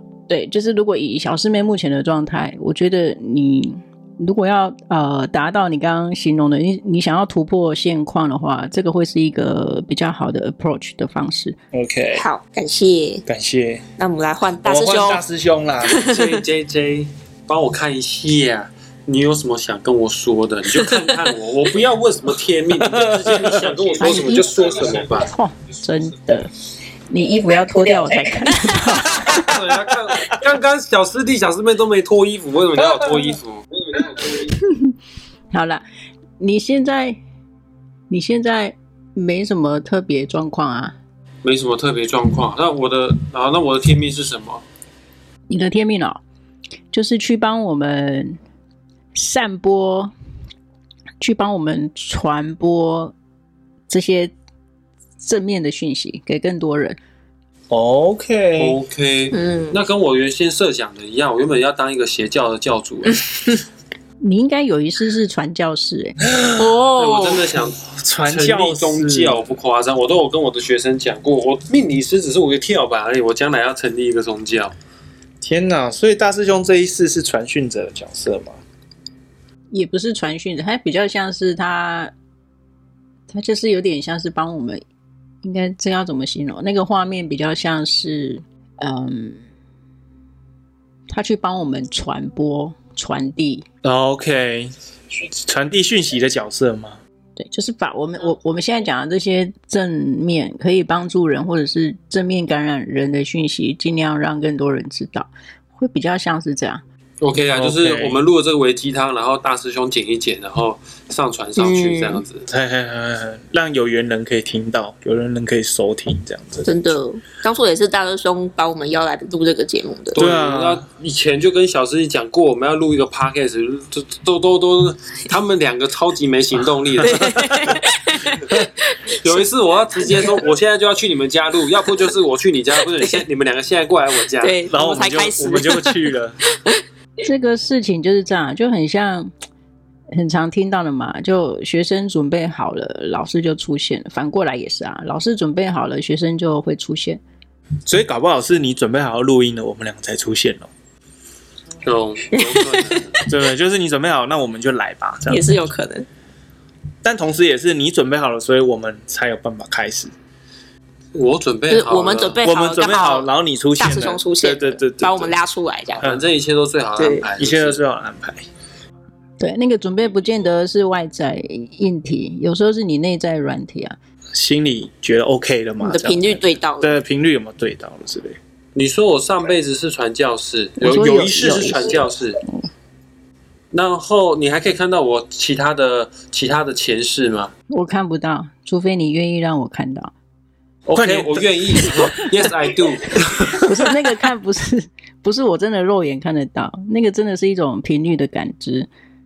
对，就是如果以小师妹目前的状态，我觉得你如果要呃达到你刚刚形容的，你你想要突破现况的话，这个会是一个比较好的 approach 的方式。 OK，好，感谢。感谢那我们来换大我师换兄大。师兄啦。 J J J，帮我看一下，你有什么想跟我说的，你就看看 我，我不要问什么天命，你就直接你想跟我说什么就说什么吧。哦，真的，你衣服要脱掉我才 看。对啊看刚刚小师弟、小师妹都没脱衣服，为什么你要我脱衣服？好了，你现在你现在没什么特别状况啊。没什么特别状况。那我的，然后那我的天命是什么？你的天命哦，就是去帮我们散播，去帮我们传播这些正面的讯息给更多人。 OK， OK，嗯，那跟我原先设想的一样，我原本要当一个邪教的 教主、欸，你应该有一次是传教士、欸，对哦我真的想传成教立宗士教，不夸张，我都有跟我的学生讲过，我命理师只是我一个跳板而已，我将来要成立一个宗教。天哪！所以大师兄这一世是传讯者的角色嘛？也不是传讯的，他比较像是他，他就是有点像是帮我们，应该这要怎么形容？那个画面比较像是，嗯，他去帮我们传播、传递 OK，传递讯息的角色吗？对，就是把我们我我们现在讲的这些正面可以帮助人或者是正面感染人的讯息，尽量让更多人知道，会比较像是这样。 OK 啊， OK 就是我们录了这个为鸡汤，然后大师兄剪一剪，然后上传上去嗯这样子。嘿嘿嘿嘿让有缘人可以听到，有缘人可以收听，这样子。真的，当初也是大师兄把我们邀来录这个节目的。对啊那以前就跟小师弟讲过，我们要录一个 podcast，都都都都，他们两个超级没行 动力的。有一次我要直接说，我现在就要去你们家录，要不就是我去你家，不是你现你们两个现在过来我家。对，啊然后我才们就开始我。们就去了。这个事情就是这样，就很像很常听到的嘛，就学生准备好了，老师就出现了，反过来也是啊，老师准备好了，学生就会出现。所以搞不好是你准备好要录音了，我们两个才出现哦。有有可 能对不对？就是你准备好，那我们就来吧，这 也样。是有可能，但同时也是你准备好了，所以我们才有办法开始。我准就备是好了，我们准备我好，们准备好，刚然后你出现大了，师兄出现，对对对对，对把我们，拉出来这样。反正一切都最好的安排，嗯一切都是最好的安排。对，那个准备不见得是外在硬体，有时候是你内在软体啊。心里觉得 OK 了嘛？你的这样频率对到 了，对频率有没有对到了之类的？你说我上辈子是传教士，我说有有一世是传教士，嗯然后你还可以看到我其他的其他的前世吗我看不到，除非你愿意让我看到。快点？OK，我愿意，Yes I do。不是那个看，不是 不是我真的肉眼看得到，那个真的是一种频率的感知，